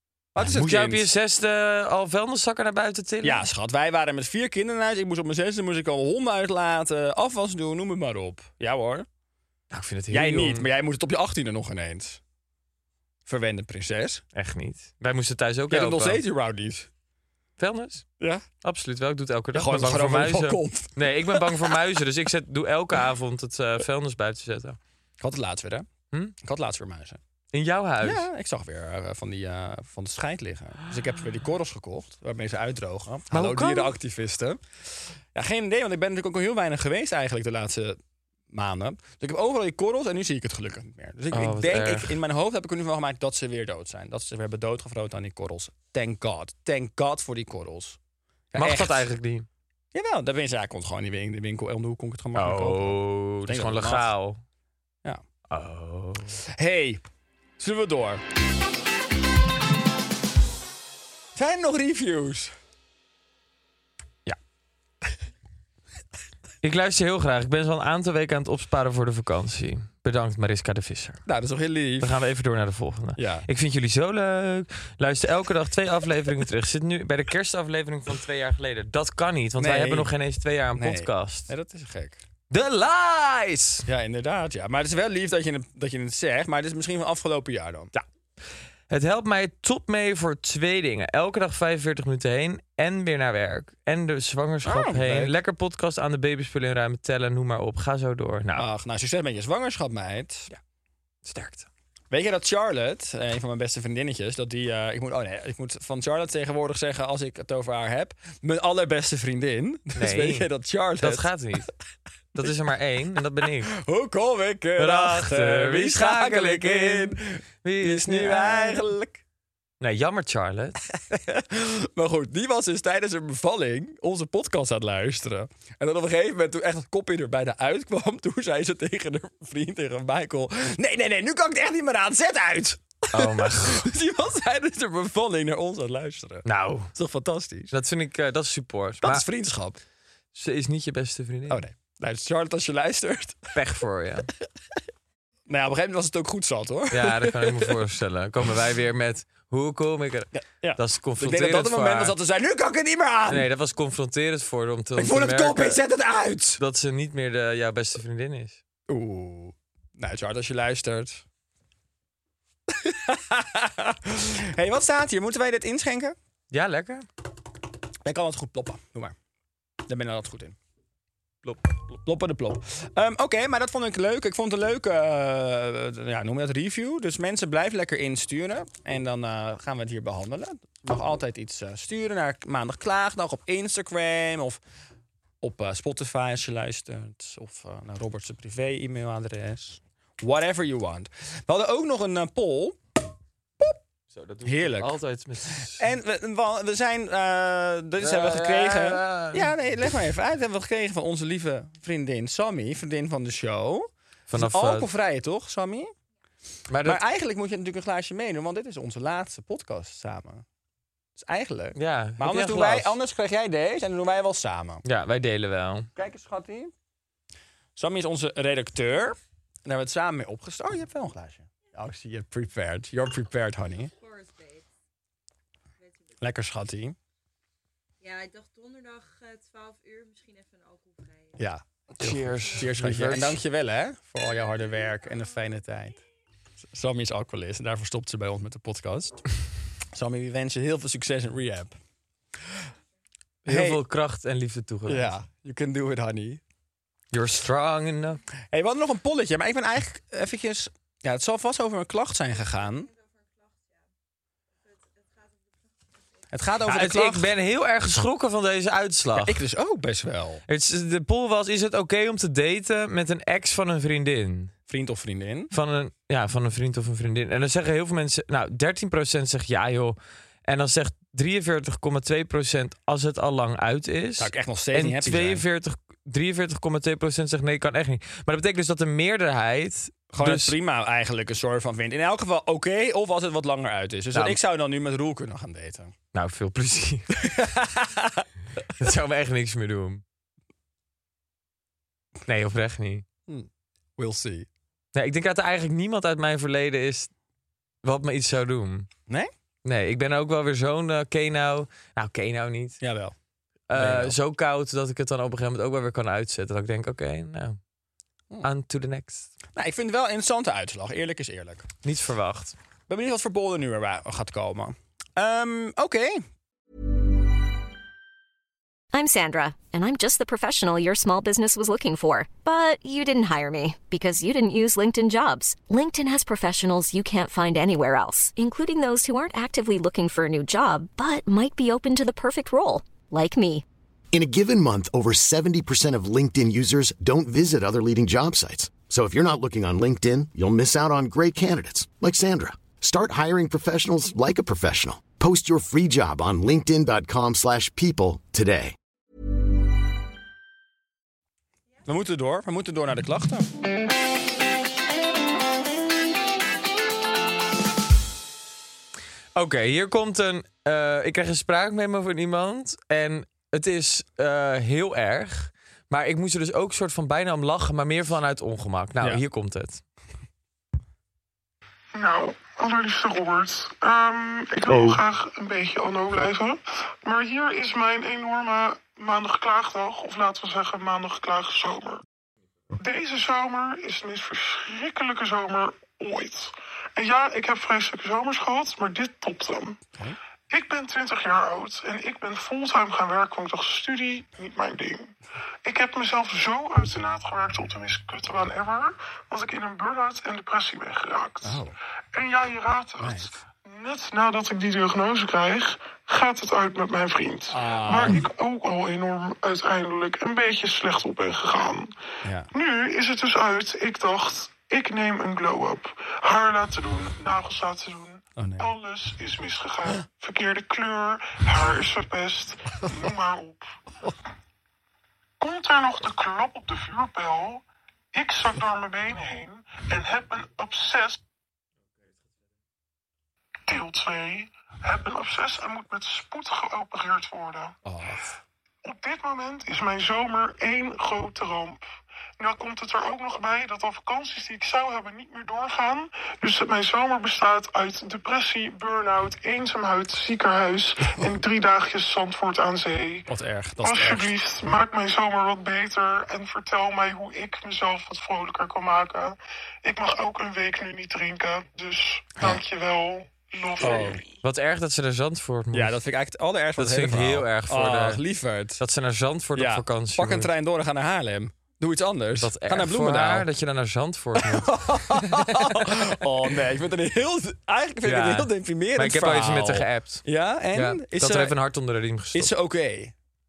Wat is het Moet jij op kind? je zesde eh, al vuilniszakken naar buiten tillen? Ja, schat, wij waren met vier kinderen in huis. Ik moest op mijn zesde moest ik al honden uitlaten, afwas doen, noem het maar op. Ja hoor. Nou, ik vind het heel Jij jong. niet, maar jij moet het op je achttiende nog ineens. Verwende prinses. Echt niet. Wij moesten thuis ook Jij doet nog helpen. steeds die rowdies. Vuilnis? Ja? Absoluut wel. Ik doe het elke Je dag. gooit ik ben het bang gewoon voor over het muizen. balkon. Nee, ik ben bang voor muizen. Dus ik zet, doe elke avond het eh, vuilnis buiten zetten. Ik had het laatst weer, hè? Hm? Ik had laatst weer muizen. In jouw huis? Ja, ik zag weer eh, van, die, eh, van de scheid liggen. Dus ik heb weer die korrels gekocht, waarmee ze uitdrogen. Hallo hoe kan- dierenactivisten. Ja, geen idee, want ik ben natuurlijk ook heel weinig geweest eigenlijk de laatste maanden. Dus ik heb overal die korrels en nu zie ik het gelukkig niet meer. Dus ik, Oh, ik wat denk, ik, erg. in mijn hoofd heb ik er nu van gemaakt dat ze weer dood zijn. Dat ze weer hebben doodgevroten aan die korrels. Thank God. Thank God voor die korrels. Ja, Mag echt. dat eigenlijk niet? Jawel, daar ben je, ja, ik kon het gewoon in de win- de winkel om de hoek kon ik het gewoon makkelijk kopen. Oh, dat denk is gewoon dat het legaal. Ja. Oh. Hey, zullen we door? Zijn er nog reviews? Ik luister heel graag. Ik ben al een aantal weken aan het opsparen voor de vakantie. Bedankt Mariska de Visser. Nou, dat is toch heel lief. Dan gaan we even door naar de volgende. Ja. Ik vind jullie zo leuk. Luister elke dag twee afleveringen terug. Zit nu bij de kerstaflevering van twee jaar geleden. Dat kan niet, want wij Nee. hebben nog geen eens twee jaar een Nee. podcast. Nee, dat is gek. The lies! Ja, inderdaad. Ja. Maar het is wel lief dat je het, dat je het zegt. Maar het is misschien van afgelopen jaar dan. Ja. Het helpt mij top mee voor twee dingen. Elke dag 45 minuten heen en weer naar werk. En de zwangerschap Ah, heen. leuk. Lekker podcast aan de babyspullen inruimen, tellen, noem maar op. Ga zo door. Nou, Ach, nou, succes met je zwangerschap, meid. sterkte. Weet je dat Charlotte, eh, een van mijn beste vriendinnetjes, dat die. eh, ik, moet, oh nee, ik moet van Charlotte tegenwoordig zeggen, als ik het over haar heb, mijn allerbeste vriendin. Dus Nee. weet je dat Charlotte. Dat gaat niet. Dat is er maar één en dat ben ik. Hoe kom ik erachter? Wie schakel ik in? Wie Wie is nu eigenlijk. Nee, Eh, nou, jammer Charlotte. Maar goed, die was dus tijdens een bevalling onze podcast aan het luisteren. En dan op een gegeven moment, toen echt het kopje er bijna uitkwam, toen zei ze tegen haar vriend, tegen Michael: Nee, nee, nee, nu kan ik het echt niet meer aan, zet uit! Oh mijn god. Dus die was tijdens de bevalling naar ons aan het luisteren. Nou, Dat is toch fantastisch? dat vind ik, eh, dat is support. Dat maar is vriendschap. ze is niet je beste vriendin. Oh nee. Nou, Charlotte, als je luistert. Pech voor je. Nou, ja, op een gegeven moment was het ook goed zat hoor. Ja, dat kan ik me voorstellen. Komen wij weer met, hoe kom ik er... Ja. Dus Dat is ik denk dat confronterend dat het voor moment was haar. dat ze zei: Nu kan ik het niet meer aan! Nee, dat was confronterend voor haar om te, om ik te voel het merken kopje, zet het uit! dat ze niet meer de, jouw beste vriendin is. Oeh. Nou, Charlotte, als je luistert. hey, wat staat hier? Moeten wij dit inschenken? Ja, lekker. Jij kan het goed ploppen. Doe maar. Daar ben ik altijd goed in. Plop, plop, ploppen de plop. Ehm, Oké, maar dat vond ik leuk. Ik vond het een leuke, eh, ja, noem je dat, review. Dus mensen, blijf lekker insturen. En dan eh, gaan we het hier behandelen. Je mag altijd iets eh, sturen naar Maandag Klaagdag op Instagram... of op eh, Spotify als je luistert. Of eh, naar Robert's privé-e-mailadres. Whatever you want. We hadden ook nog een eh, poll... Zo, dat Heerlijk. Altijd met... En we, we- we zijn, eh dit hebben we gekregen. Ja, nee, leg maar even uit. Hebben we gekregen van onze lieve vriendin Sammy, vriendin van de show. Vanaf, eh, Alcoholvrije, toch, Sammy? maar dat, Maar eigenlijk moet je natuurlijk een glaasje meedoen, want dit is onze laatste podcast samen. Dus eigenlijk. ja, maar heb jij anders, doen glas? wij, anders krijg jij deze en dan doen wij wel samen. Ja, wij delen wel. Kijk eens, schatje. Sammy is onze redacteur. En daar hebben we het samen mee opgestart. Oh, je hebt wel een glaasje. Oh, ik zie je prepared. You're prepared, honey. Chorus Babes. Weet je wel. Lekker, schatje. Ja, ik dacht donderdag eh, 12 uur misschien even een alcoholvrije. Ja. Cheers. Cheers, schatje. En dank je wel, hè, voor al je harde werk en de fijne tijd. Sammy is alcoholist en daarvoor stopt ze bij ons met de podcast. Sammy, we wensen je heel veel succes in rehab. Heel Hey. veel kracht en liefde toegewijd. Ja, you can do it, honey. You're strong enough. hey, we hadden nog een polletje, maar ik ben eigenlijk eventjes... Ja, het zal vast over een klacht zijn gegaan. Het gaat over Ja, de het- klacht. ik ben heel erg geschrokken van deze uitslag. Ja, ik dus ook best wel. Het is- de poll was, is het oké om te daten met een ex van een vriendin? Vriend of vriendin. Van een, ja, van een vriend of een vriendin. En dan zeggen heel veel mensen, nou, 13% zegt ja joh. En dan zegt 43,2% als het al lang uit is. Zou ik echt nog steeds niet en happy 42, 43,2% zegt nee, kan echt niet. Maar dat betekent dus dat de meerderheid... Gewoon dus, het prima eigenlijk een soort van vindt. In elk geval oké, of als het wat langer uit is. Dus Nou, ik zou dan nu met Roel kunnen gaan daten. Nou, veel plezier. dat zou me echt niks meer doen. Nee, oprecht niet. We'll see. Nee, ik denk dat er eigenlijk niemand uit mijn verleden is wat me iets zou doen. Nee? Nee, ik ben ook wel weer zo'n eh, Kenau. Nou, Kenau niet. Jawel. Eh, Nee, nou. wel. zo koud dat ik het dan op een gegeven moment ook wel weer kan uitzetten. Dat ik denk, oké, nou, Hmm. on to the next. Nou, ik vind het wel een interessante uitslag. Eerlijk is eerlijk. Ik Niet verwacht. ben benieuwd wat voor bol er nu weer wa- gaat komen. Ehm, Oké. I'm Sandra, and I'm just the professional your small business was looking for. But you didn't hire me because you didn't use LinkedIn jobs. LinkedIn has professionals you can't find anywhere else, including those who aren't actively looking for a new job but might be open to the perfect role, like me. In a given month, over 70% of LinkedIn users don't visit other leading job sites. So if you're not looking on LinkedIn, you'll miss out on great candidates like Sandra. Start hiring professionals like a professional. Post your free job on linkedin.com/people slash people today. We moeten door. We moeten door naar de klachten. Oké, hier komt een... eh, ik krijg een spraakmemo van iemand. En het is eh, heel erg. Maar ik moest er dus ook soort van bijna om lachen, maar meer vanuit ongemak. Nou, Ja. hier komt het. Nou, allerliefste Robert. ehm, ik wil graag een beetje anno blijven. Maar hier is mijn enorme maandag klaagdag. Of laten we zeggen maandag klaagzomer. Deze zomer is de meest verschrikkelijke zomer ooit. En ja, ik heb vreselijke zomers gehad, maar dit topt hem. Ik ben 20 jaar oud en ik ben fulltime gaan werken, want ik dacht, studie, niet mijn ding. Ik heb mezelf zo uit de naad gewerkt op de meest kutte baan ever, dat ik in een burn-out en depressie ben geraakt. En ja, je raadt het. Net nadat ik die diagnose krijg, gaat het uit met mijn vriend. Waar ik ook al enorm uiteindelijk een beetje slecht op ben gegaan. Ja. Nu is het dus uit. Ik dacht, ik neem een glow-up. Haar laten doen, nagels laten doen. nee. Alles is misgegaan. Verkeerde kleur, haar is verpest. Noem maar op. Komt er nog de klap op de vuurpijl? Ik zak door mijn been heen en heb een obsess. Deel 2. Heb een obsess en moet met spoed geopereerd worden. Oh, Op dit moment is mijn zomer één grote ramp. Nou komt het er ook nog bij dat al vakanties die ik zou hebben niet meer doorgaan. Dus dat mijn zomer bestaat uit depressie, burn-out, eenzaamheid, ziekenhuis en drie dagjes Zandvoort aan zee. Wat erg. Dat is het ergst. Alsjeblieft, maak mijn zomer wat beter en vertel mij hoe ik mezelf wat vrolijker kan maken. Ik mag ook een week nu niet drinken, dus dankjewel. Love Oh. jullie. Wat erg dat ze naar Zandvoort moet. Ja, dat vind ik eigenlijk het allerergste. van het Dat vind hele ik heel verhaal. erg voor Ach, de- lieverd. Dat ze naar Zandvoort op vakantie Pak een moet. trein door en ga naar Haarlem. Doe iets anders. Dat ga naar erg voor Bloemendaal. haar dat je dan naar Zandvoort moet. oh nee, ik vind het een heel... Eigenlijk vind ik Ja. het een heel deprimerend maar ik heb al verhaal. even met haar geappt. Ja, en? Ja, is dat ze, er even een hart onder de riem gestopt. is ze oké?